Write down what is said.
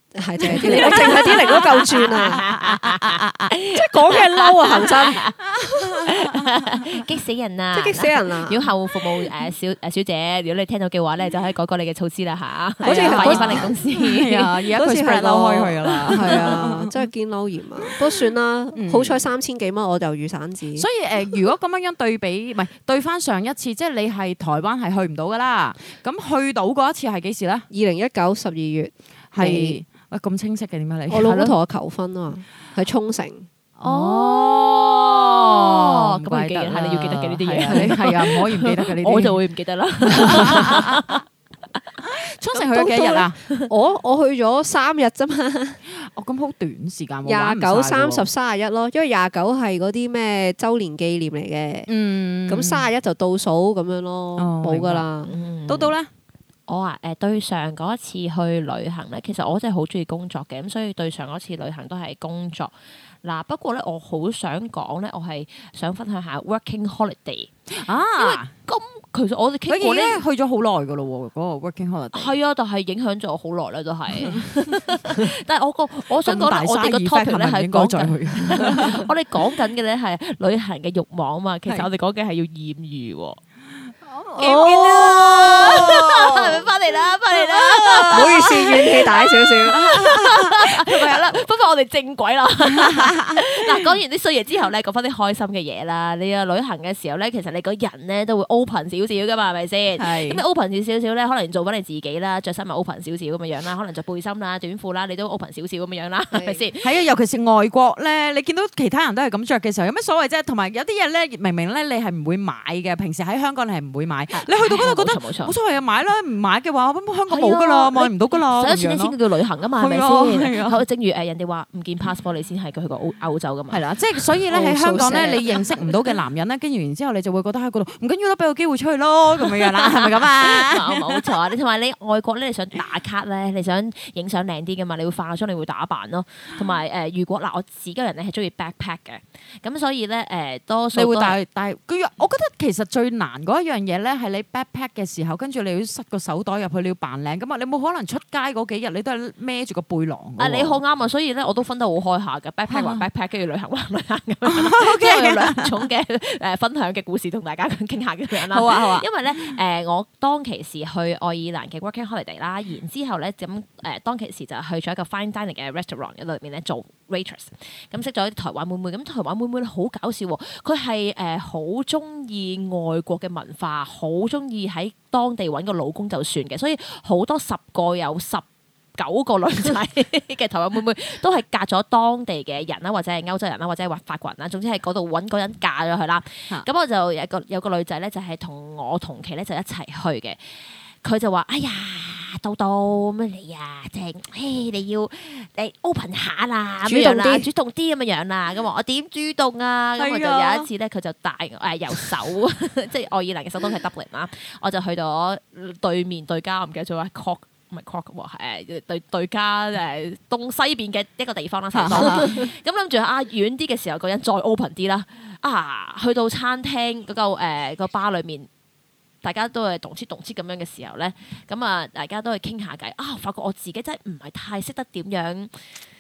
係淨係啲零，我淨係啲零都夠轉啊！即係講嘅嬲啊，恒生，激死人啊！即係激死！ 人啦！如果客戶服務誒小誒小姐，如果你聽到嘅話咧，就可以改改你嘅措施啦嚇。好似快啲嗰翻嚟公司。係啊，而家嗰佢次 Dạ, spread 係嬲開佢㗎 啦。係啊，真係堅嬲嚴啊！不過算啦，嗯好彩三千幾蚊我就雨傘紙。所以誒、呃如果咁樣樣對比，唔係對翻上一次，即係你係台灣係去唔到㗎啦。咁去到嗰一次係幾時咧？二零一九十二月，係你喂咁清晰嘅點解你？我老公係咯同我求婚啊，喺沖繩。 哦咁我記得係你要記得嘅呢啲嘢係啊係啊，唔可以唔記得嘅呢啲。我就會唔記得啦。沖繩去咗幾多日啊？我我去咗三日啫嘛，哦，咁好短時間喎，玩廿唔晒喎九、三十、，三十一咯，因為廿九係嗰啲咩周年紀念嚟嗯，嘅，咁三十一就倒數咁樣咯哦，冇噶啦。嗯到到咧，我啊誒對上嗰一次去旅行咧，其實我真係好中意工作嘅，咁所以對上嗰次旅行都係工作。嗱，不過咧，我好想講咧，我係想分享下 working holiday。啊，其實我哋佢傾過已咧，經去咗好耐噶咯喎，嗰個 working holiday。係啊，但係影響咗我好耐啦，都係。 但係我 個我想講咁大咧，我哋個生意 fact， topic 咧係咪唔係應該講再緊，去？ 我哋講緊嘅咧係旅行嘅慾望啊嘛。其實係我哋講嘅係要豔遇 喎。哦，翻嚟啦，翻嚟唔啦， 好意思，怨氣大少少。係啦，不過我哋正軌啦。 嗱，講完啲衰嘢之後咧，講翻啲開心嘅嘢啦。你啊旅行嘅時候咧，其實你個人咧都會 open 少少噶 嘛，係咪先？咁啊你係 open 少少少咧，可能做翻你自己啦，着衫咪 open 少少咁樣樣啦，可能着背心啦、短褲啦，你都 open 少少咁樣樣啦，係咪先？係啊，尤其是外國咧，你見到其他人都係咁着嘅時候，有咩所謂啫？同埋有啲嘢咧，明明咧你係唔會買嘅，平時喺香港你係唔會買，啊你去到嗰度覺得冇錯冇冇錯，所謂啊，買啦，唔買嘅話咁香港冇噶係啊啦，買唔到噶啦，使咗錢咁樣你咯先叫做旅行噶嘛，係咪係先？啊係啊好，正如誒人哋話唔見 passport 你先係去過歐歐洲噶嘛係。啦，即係所以咧喺 Oh, so 香港咧， sad 你認識唔到嘅男人咧，跟住然之後你就會覺得喺嗰度唔緊要啦，俾個機會出去咯，咁樣樣啦，係咪咁啊？冇 冇錯，你同埋你外國咧，你想打卡咧，你想影相靚啲噶嘛，你會化妝，你會打扮咯，同埋誒，如果嗱我自己個人咧係中意 backpack 嘅，咁所以咧誒多數你會都係啊帶帶佢，我覺得其實最難嗰一樣嘢咧，係你 backpack 嘅時候，跟住你要塞個手袋入去，你要扮靚噶啊嘛，你冇可能出街嗰幾日你都係孭住個背囊㗎喎。啊你 好啱啊，所以咧我都分得好開下嘅 backpack 還 backpack，跟住旅行還旅行咁 樣啦，即係我啊有兩種嘅誒分享嘅故事同大家 傾下咁樣啦好。啊好 啊，因為咧，誒、我當其時去愛爾蘭嘅 working holiday 啦，然之後咧，咁誒、當其時就去咗一個 fine dining 嘅 restaurant 裏面咧做 waitress，咁識咗啲台灣妹妹，咁台灣妹妹咧好搞笑喎，佢係誒好中意外國嘅文化，好中意喺當地揾個老公就算嘅，所以好多十個有十九個女 仔嘅台灣妹妹，都係嫁咗當地嘅人啊啦，或者係歐洲人啦，或者係或法國人啦，啊總之係嗰度揾嗰人嫁咗佢啦。嚇咁我就有個有個女仔咧，就係同我同期咧就一齊去嘅，佢就話：哎呀！到到咁你啊，即係，嘿，你要你 open 下啦，咁樣主動啦，啲主動啲咁樣樣啦，咁我我點主動啊？咁我就係啊有一次咧，佢就帶我誒由首， 即係愛爾蘭嘅首都係 Dublin 啦，我就去到對面對家，我唔記得咗話 Cork 唔係 Cork 喎，誒對對家誒東西邊嘅一個地方啦，首都。咁諗住啊遠啲嘅時候，個人再 open 啲啦。啊，去到餐廳嗰嚿誒個巴裏面。大家都係動切動切咁樣嘅時候咧，咁啊，大家都係傾下偈啊，發覺我自己真係唔係太識得點樣